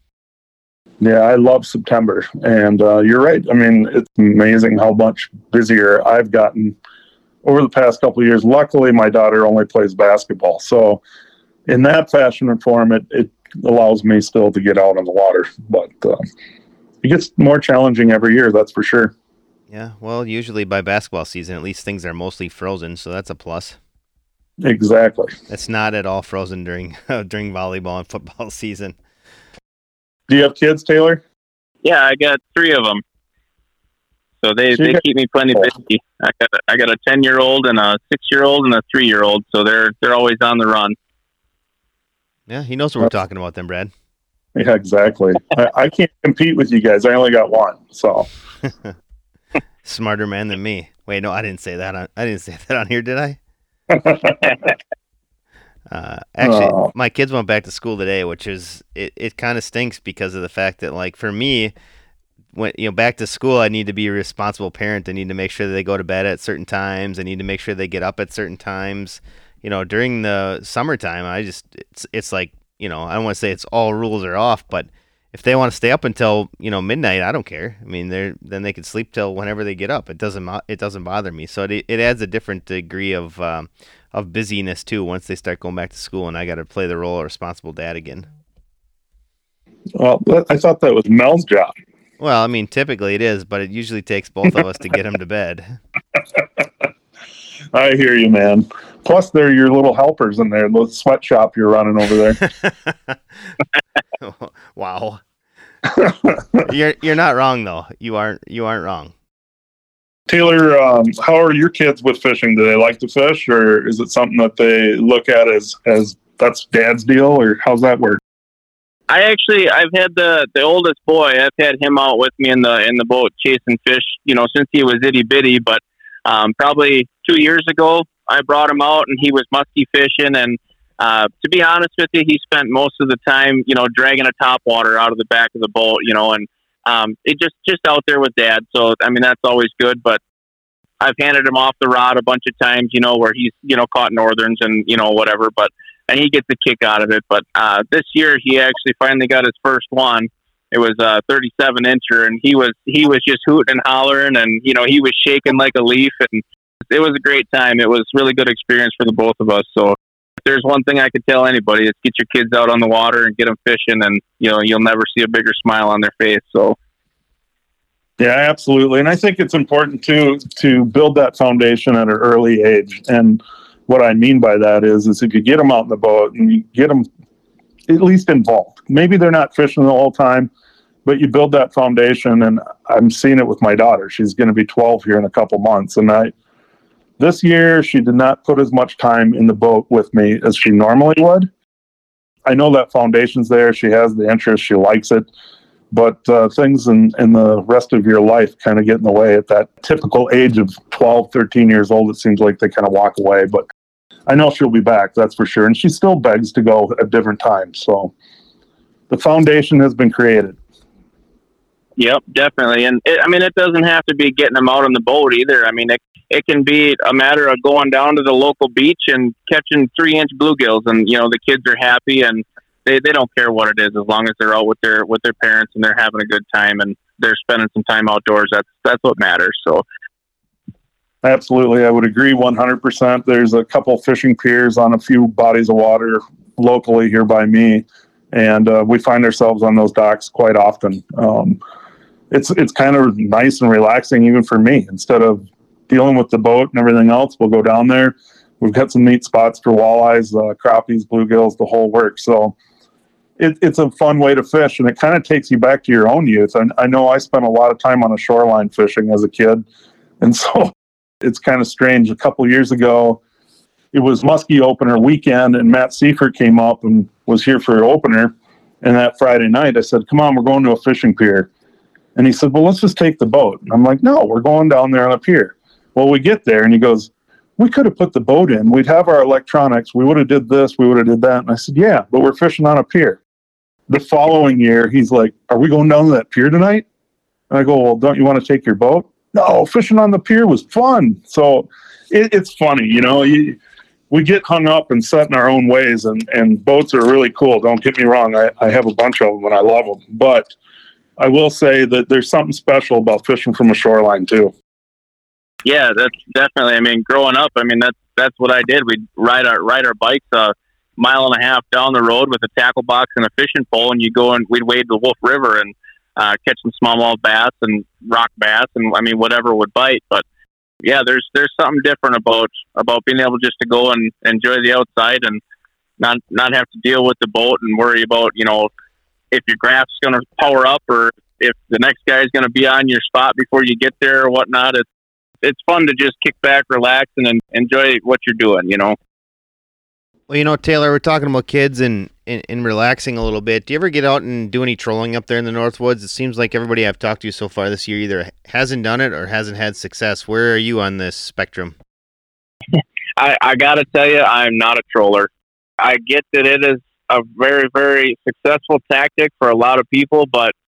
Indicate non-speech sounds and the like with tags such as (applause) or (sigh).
Yeah, I love September, and uh, you're right. I mean, it's amazing how much busier I've gotten over the past couple years. Luckily, my daughter only plays basketball, so in that fashion and form, it, it allows me still to get out on the water. But uh, it gets more challenging every year, that's for sure. Yeah, well, usually by basketball season, at least things are mostly frozen, so that's a plus. Exactly. It's not at all frozen during (laughs) during volleyball and football (laughs) season. Do you have kids, Taylor? Yeah, I got three of them. So they, So they got- keep me plenty busy. I got a, I got a ten year old and a six year old and a three year old. So they're they're always on the run. Yeah, he knows what we're talking about then, Brad. Yeah, exactly. (laughs) I, I can't compete with you guys. I only got one. So (laughs) Smarter man than me. Wait, no, I didn't say that. On, I didn't say that on here, did I? (laughs) Uh, actually, Oh. my kids went back to school today, which is it. It kind of stinks because of the fact that, like, for me, when you know back to school, I need to be a responsible parent. I need to make sure that they go to bed at certain times. I need to make sure they get up at certain times. You know, during the summertime, I just it's it's like you know I don't want to say it's all rules are off, but if they want to stay up until you know midnight, I don't care. I mean, they're then they can sleep till whenever they get up. It doesn't it doesn't bother me. So it it adds a different degree of um, of busyness too once they start going back to school, and I got to play the role of responsible dad again. well, I thought that was Mel's job. Well, I mean, typically it is, but it usually takes both of us to get him to bed. (laughs) I hear you, man. Plus, they're your little helpers in there, the sweatshop you're running over there. (laughs) (laughs) wow. you're you're not wrong though. You aren't you aren't wrong. Taylor, um, how are your kids with fishing? Do they like to fish, or is it something that they look at as as that's dad's deal, or how's that work? I actually I've had the the oldest boy. I've had him out with me in the in the boat chasing fish. You know, since he was itty bitty. But um, probably two years ago, I brought him out and he was musky fishing. And uh, to be honest with you, he spent most of the time, you know, dragging a top water out of the back of the boat. You know, and um, it just just out there with dad. So I mean, that's always good. But I've handed him off the rod a bunch of times. You know, where he's you know caught northerns and you know whatever. But and he gets a kick out of it. But uh, this year, he actually finally got his first one. It was a 37 incher, and he was he was just hooting and hollering, and you know he was shaking like a leaf, and it was a great time. It was really good experience for the both of us. So if there's one thing I could tell anybody, it's get your kids out on the water and get them fishing, and you know you'll never see a bigger smile on their face. So Yeah, absolutely. And I think it's important to to build that foundation at an early age. And what I mean by that is, is if you get them out in the boat and you get them at least involved. Maybe they're not fishing the whole time, but you build that foundation. And I'm seeing it with my daughter. She's going to be 12 here in a couple months, and I. This year, she did not put as much time in the boat with me as she normally would. I know that foundation's there. She has the interest. She likes it but uh, things in, in the rest of your life kind of get in the way at that typical age of 12 13 years old it seems like they kind of walk away but i know she'll be back that's for sure and she still begs to go at different times so the foundation has been created Yep, definitely. And it, I mean, it doesn't have to be getting them out on the boat either. I mean, it, it can be a matter of going down to the local beach and catching three inch bluegills, and you know the kids are happy and they, they don't care what it is as long as they're out with their with their parents and they're having a good time and they're spending some time outdoors. That's that's what matters. So absolutely i would agree 100% there's a couple fishing piers on a few bodies of water locally here by me and uh, we find ourselves on those docks quite often um, it's it's kind of nice and relaxing even for me. Instead of dealing with the boat and everything else we'll go down there. We've got some neat spots for walleyes uh, crappies bluegills the whole work so it, it's a fun way to fish and it kind of takes you back to your own youth. And i know i spent a lot of time on a shoreline fishing as a kid and (laughs) so it's kind of strange. A couple years ago it was muskie opener weekend and matt seifert came up and was here for opener. And that friday night i said come on we're going to a fishing pier and he said well let's just take the boat. And i'm like no we're going down there on a pier well we get there and he goes we could have put the boat in. We'd have our electronics. We would have did this. We would have did that. And i said yeah but we're fishing on a pier. The following year he's like are we going down to that pier tonight? And i go well don't you want to take your boat? No fishing on the pier was fun. So it, it's funny you know you, we get hung up and set in our own ways and, and boats are really cool don't get me wrong. I, I have a bunch of them and i love them but i will say that there's something special about fishing from a shoreline too yeah, that's definitely. I mean, growing up, I mean that's that's what I did. We'd ride our ride our bikes a mile and a half down the road with a tackle box and a fishing pole, and you go and we'd wade the Wolf River and uh, catch some smallmouth bass and rock bass, and I mean whatever would bite. But yeah, there's there's something different about about being able just to go and enjoy the outside and not not have to deal with the boat and worry about you know if your graph's going to power up or if the next guy is going to be on your spot before you get there or whatnot. It's it's fun to just kick back, relax, and enjoy what you're doing. You know. Well, you know, Taylor, we're talking about kids and, and, and relaxing a little bit. Do you ever get out and do any trolling up there in the Northwoods? It seems like everybody I've talked to so far this year either hasn't done it or hasn't had success. Where are you on this spectrum? (laughs) I, I got to tell you, I'm not a troller. I get that it is a very, very successful tactic for a lot of people, but